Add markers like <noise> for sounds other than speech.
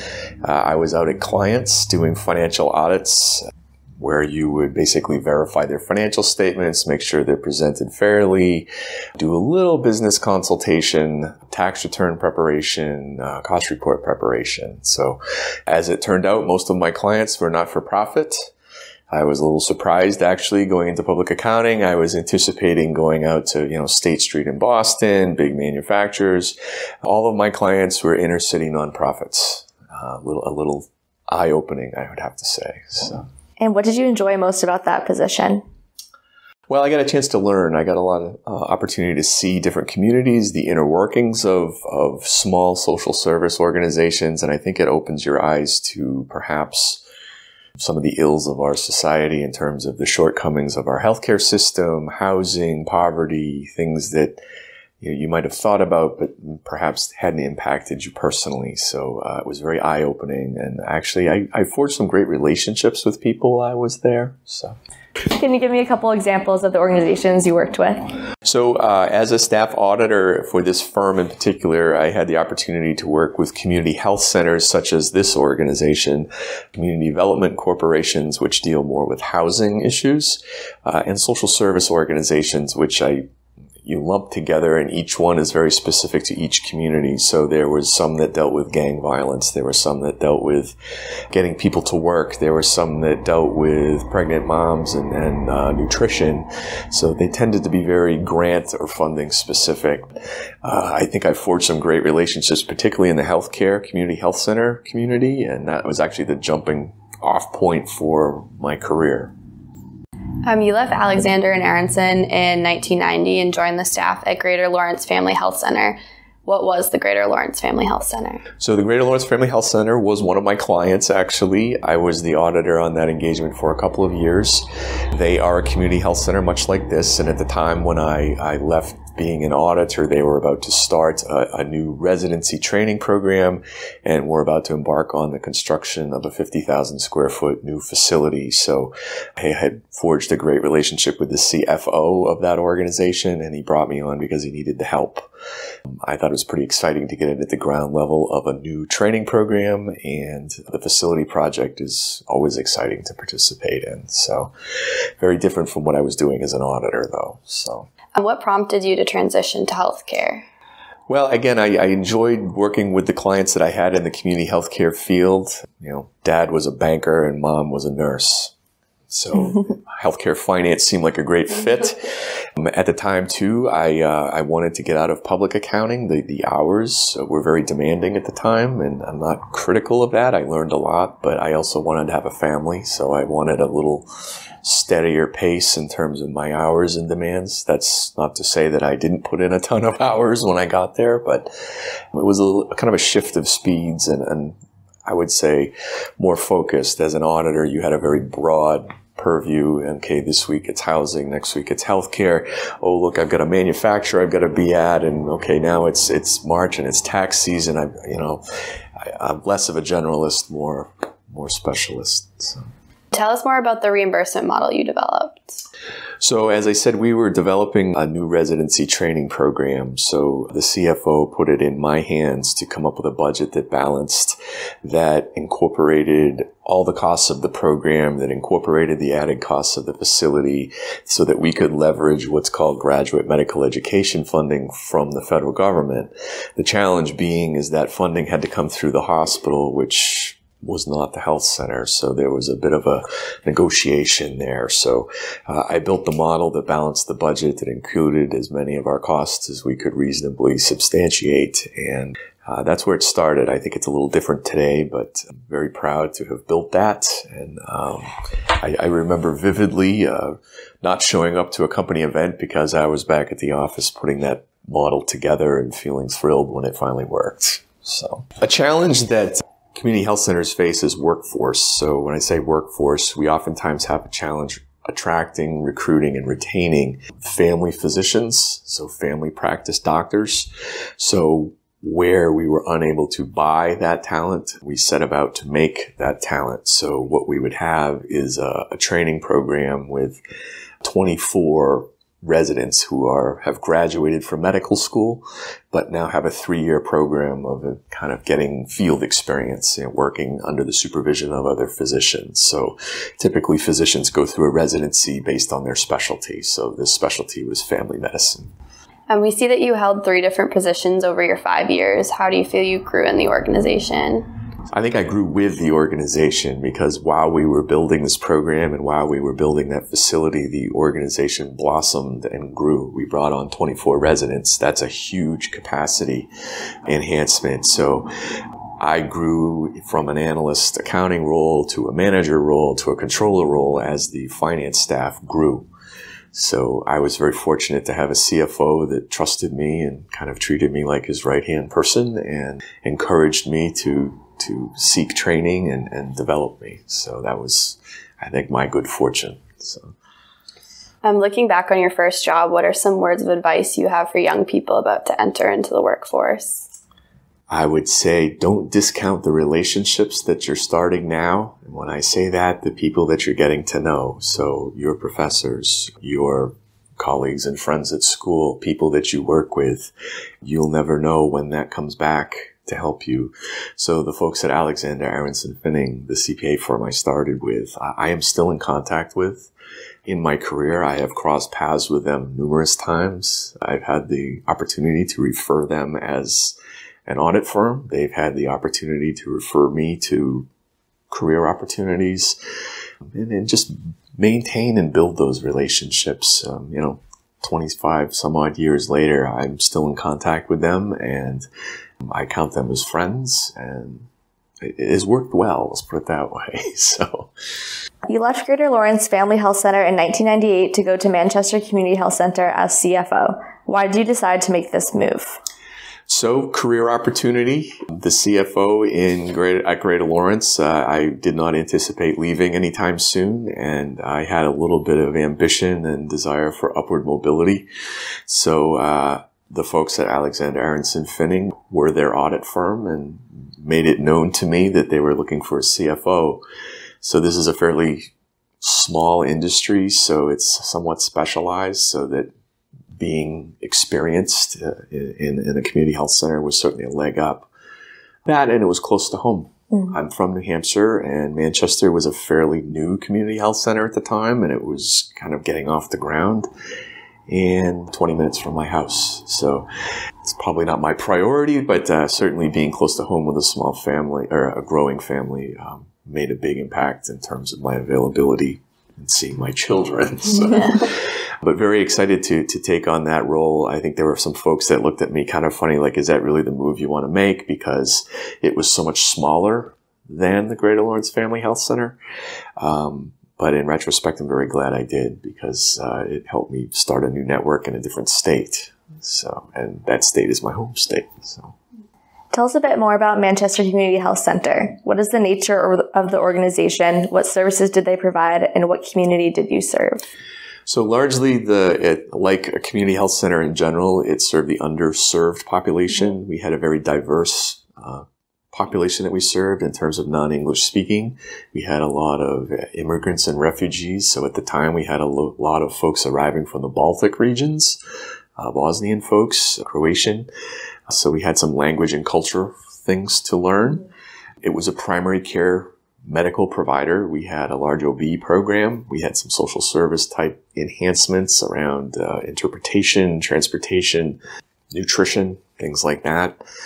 Uh, I was out at clients doing financial audits where you would basically verify their financial statements, make sure they're presented fairly, do a little business consultation, tax return preparation, uh, cost report preparation. So as it turned out, most of my clients were not for profit. I was a little surprised actually going into public accounting. I was anticipating going out to, you know, State Street in Boston, big manufacturers. All of my clients were inner city nonprofits. Uh, a little, a little eye opening, I would have to say. So. And what did you enjoy most about that position? Well, I got a chance to learn. I got a lot of uh, opportunity to see different communities, the inner workings of, of small social service organizations, and I think it opens your eyes to perhaps some of the ills of our society in terms of the shortcomings of our healthcare system, housing, poverty, things that you, know, you might have thought about, but perhaps hadn't impacted you personally. So uh, it was very eye opening. And actually, I, I forged some great relationships with people I was there. So. Can you give me a couple examples of the organizations you worked with? So, uh, as a staff auditor for this firm in particular, I had the opportunity to work with community health centers such as this organization, community development corporations, which deal more with housing issues, uh, and social service organizations, which I you lump together and each one is very specific to each community. So there was some that dealt with gang violence. There were some that dealt with getting people to work. There were some that dealt with pregnant moms and, and uh, nutrition. So they tended to be very grant or funding specific. Uh, I think I forged some great relationships, particularly in the healthcare community health center community. And that was actually the jumping off point for my career. Um, you left Alexander and Aronson in 1990 and joined the staff at Greater Lawrence Family Health Center. What was the Greater Lawrence Family Health Center? So, the Greater Lawrence Family Health Center was one of my clients, actually. I was the auditor on that engagement for a couple of years. They are a community health center, much like this. And at the time when I, I left being an auditor, they were about to start a, a, new residency training program and were about to embark on the construction of a 50,000 square foot new facility. So I had forged a great relationship with the CFO of that organization and he brought me on because he needed the help. Um, I thought it was pretty exciting to get in at the ground level of a new training program and the facility project is always exciting to participate in. So very different from what I was doing as an auditor though. So What prompted you to transition to healthcare? Well, again, I, I, enjoyed working with the clients that I had in the community healthcare field. You know, dad was a banker and mom was a nurse. So healthcare finance seemed like a great fit. <laughs> Um, at the time, too, I uh, I wanted to get out of public accounting. The the hours were very demanding at the time, and I'm not critical of that. I learned a lot, but I also wanted to have a family, so I wanted a little steadier pace in terms of my hours and demands. That's not to say that I didn't put in a ton of <laughs> hours when I got there, but it was a, a kind of a shift of speeds and, and I would say more focused. As an auditor, you had a very broad purview. Okay, this week it's housing, next week it's healthcare. Oh, look, I've got a manufacturer I've got to be at, and okay, now it's it's March and it's tax season. I, you know, I, am less of a generalist, more more specialist. So. Tell us more about the reimbursement model you developed. So, as I said, we were developing a new residency training program. So, the CFO put it in my hands to come up with a budget that balanced, that incorporated all the costs of the program, that incorporated the added costs of the facility, so that we could leverage what's called graduate medical education funding from the federal government. The challenge being is that funding had to come through the hospital, which was not the health center. So there was a bit of a negotiation there. So uh, I built the model that balanced the budget that included as many of our costs as we could reasonably substantiate. And uh, that's where it started. I think it's a little different today, but I'm very proud to have built that. And um, I, I, remember vividly uh, not showing up to a company event because I was back at the office putting that model together and feeling thrilled when it finally worked. So a challenge that community health centers face is workforce. So when I say workforce, we oftentimes have a challenge attracting, recruiting, and retaining family physicians, so family practice doctors. So where we were unable to buy that talent, we set about to make that talent. So what we would have is a, a training program with 24 residents who are have graduated from medical school, but now have a three-year program of a, kind of getting field experience, know, working under the supervision of other physicians. So typically physicians go through a residency based on their specialty. So this specialty was family medicine. And we see that you held three different positions over your five years. How do you feel you grew in the organization? I think I grew with the organization because while we were building this program and while we were building that facility, the organization blossomed and grew. We brought on 24 residents. That's a huge capacity enhancement. So I grew from an analyst accounting role to a manager role to a controller role as the finance staff grew. So I was very fortunate to have a CFO that trusted me and kind of treated me like his right hand person and encouraged me to to seek training and, and develop me. So that was, I think, my good fortune. So. Um, looking back on your first job, what are some words of advice you have for young people about to enter into the workforce? I would say don't discount the relationships that you're starting now. And when I say that, the people that you're getting to know. So your professors, your colleagues and friends at school, people that you work with, you'll never know when that comes back to help you. So the folks at Alexander Aronson Finning, the CPA firm I started with, I, am still in contact with. In my career, I have crossed paths with them numerous times. I've had the opportunity to refer them as an audit firm. They've had the opportunity to refer me to career opportunities and, and just maintain and build those relationships. Um, you know, 25 some odd years later, I'm still in contact with them and I count them as friends and it has worked well, let's put it that way. <laughs> So you left Greater Lawrence Family Health Center in 1998 to go to Manchester Community Health Center as CFO. Why did you decide to make this move? So, career opportunity. The CFO in Greater, at Greater Lawrence, uh, I did not anticipate leaving anytime soon, and I had a little bit of ambition and desire for upward mobility. So, uh, the folks at Alexander Aronson Finning were their audit firm and made it known to me that they were looking for a CFO. So this is a fairly small industry, so it's somewhat specialized, so that being experienced uh, in, in a community health center was certainly a leg up. That and it was close to home. Mm-hmm. I'm from New Hampshire, and Manchester was a fairly new community health center at the time, and it was kind of getting off the ground. And 20 minutes from my house. So it's probably not my priority, but uh, certainly being close to home with a small family or a growing family um, made a big impact in terms of my availability and seeing my children. <laughs> So. <laughs> but very excited to to take on that role. I think there were some folks that looked at me kind of funny, like, "Is that really the move you want to make?" Because it was so much smaller than the Greater Lawrence Family Health Center. Um, but in retrospect, I'm very glad I did because uh, it helped me start a new network in a different state. So, and that state is my home state. So. Tell us a bit more about Manchester Community Health Center. What is the nature of the organization? What services did they provide, and what community did you serve? So largely, the it, like a community health center in general, it served the underserved population. We had a very diverse uh, population that we served in terms of non-English speaking. We had a lot of immigrants and refugees. So at the time, we had a lo- lot of folks arriving from the Baltic regions, uh, Bosnian folks, Croatian. So we had some language and culture things to learn. It was a primary care medical provider. We had a large OB program. We had some social service type enhancements around uh, interpretation, transportation, nutrition, things like that.